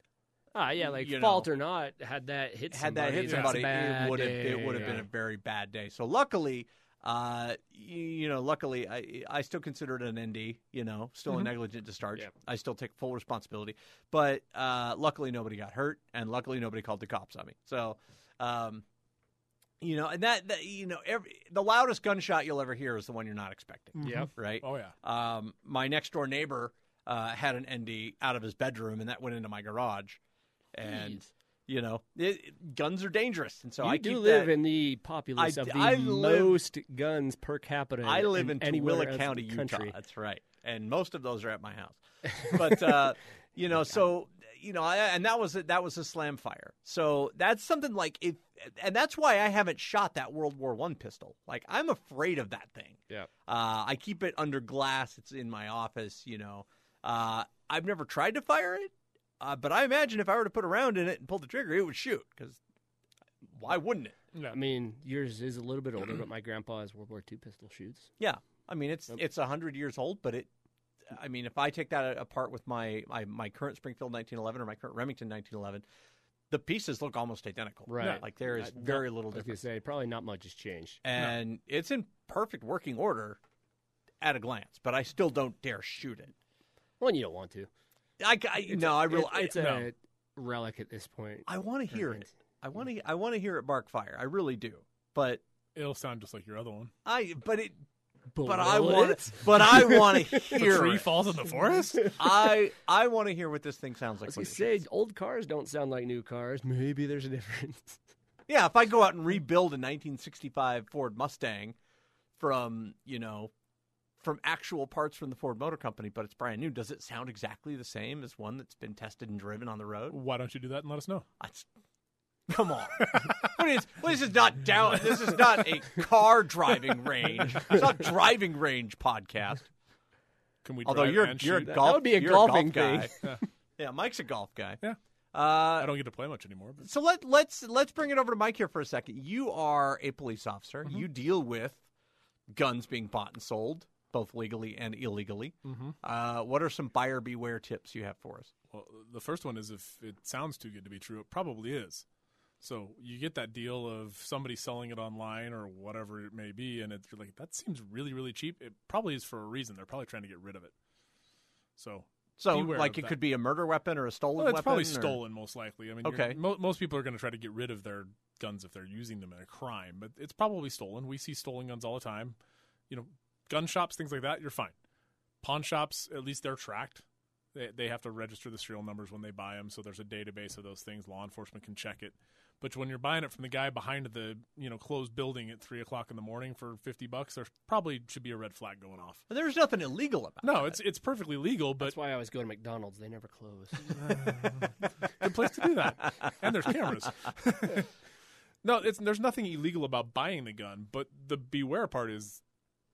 Ah, yeah, like You know. fault or not, had that hit had that somebody, hit that's a somebody, bad it would have day. it would have been a very bad day. So luckily, uh, you, you know, luckily I I still consider it an ND. You know, still Mm-hmm. a negligent discharge. Yep. I still take full responsibility. But uh, luckily nobody got hurt, and luckily nobody called the cops on me. So. Um, you know, and that, that you know, every the loudest gunshot you'll ever hear is the one you're not expecting. Yep. Right? Oh yeah. Um, my next door neighbor uh, had an ND out of his bedroom, and that went into my garage. And Jeez. you know, it, it- guns are dangerous, and so you I do keep live that- in the populace I- of the I live- most guns per capita. I live in in anywhere Tooele else County, in the Utah. country. That's right, and most of those are at my house. But uh, you know, so you know, I, and that was a, that was a slam fire. So that's something like if, and that's why I haven't shot that World War One pistol. Like I'm afraid of that thing. Yep. Uh, I keep it under glass. It's in my office. You know, uh, I've never tried to fire it, uh, but I imagine if I were to put a round in it and pull the trigger, it would shoot. Because why wouldn't it? I mean, yours is a little bit older, but my grandpa has World War II pistol shoots. Yeah, I mean it's it's a hundred years old, but it. I mean, if I take that apart with my my, my current Springfield 1911 or my current Remington 1911, the pieces look almost identical. Right. like there is I- not- very little I was gonna difference, say probably not much has changed. and it's in perfect working order at a glance. But I still don't dare shoot it. One, you don't want to. I, I- no, I real It- it's I, a no. relic at this point. I want to hear it. Perfect. I want to I want to hear it bark fire. I really do. But It'll sound just like your other one. I but it but I Bullet. want but I want to The hear tree it. falls in the forest. I I want to hear what this thing sounds I like. was when gonna it say old cars don't sound like new cars. Maybe there's a difference. Yeah, if I go out and rebuild a 1965 Ford Mustang from, you know, from actual parts from the Ford Motor Company, but it's brand new, does it sound exactly the same as one that's been tested and driven on the road? Why don't you do that and let us know? That's- come on. what is, well, this is not down. This is not a car driving range. It's not driving range podcast. Can we? Although drive you're and you're a shoot? golf, would be a you're golfing golf thing. guy. yeah, Mike's a golf guy. Yeah. Uh, I don't get to play much anymore. But so let let's let's bring it over to Mike here for a second. You are a police officer. Mm-hmm. You deal with guns being bought and sold, both legally and illegally. Uh, what are some buyer beware tips you have for us? well, the first one is if it sounds too good to be true, it probably is. So you get that deal of somebody selling it online or whatever it may be, and it, you're like, that seems really, really cheap. It probably is for a reason. They're probably trying to get rid of it. So So, Beware like, of it that. could be a murder weapon or a stolen well, it's weapon. probably or- stolen, most likely. I mean, you're- Okay. mo- most people are going to try to get rid of their guns if they're using them in a crime, but it's probably stolen. We see stolen guns all the time. You know, gun shops, things like that. You're fine. Pawn shops, at least they're tracked. They, they have to register the serial numbers when they buy them, so there's a database of those things. Law enforcement can check it. But when you're buying it from the guy behind the you know closed building at three o'clock in the morning for fifty bucks, there probably should be a red flag going off. But there's nothing illegal about No, it's it's perfectly legal, but That's why I always go to McDonald's. They never close. good place to do that. And there's cameras. no, it's there's nothing illegal about buying the gun, but the beware part is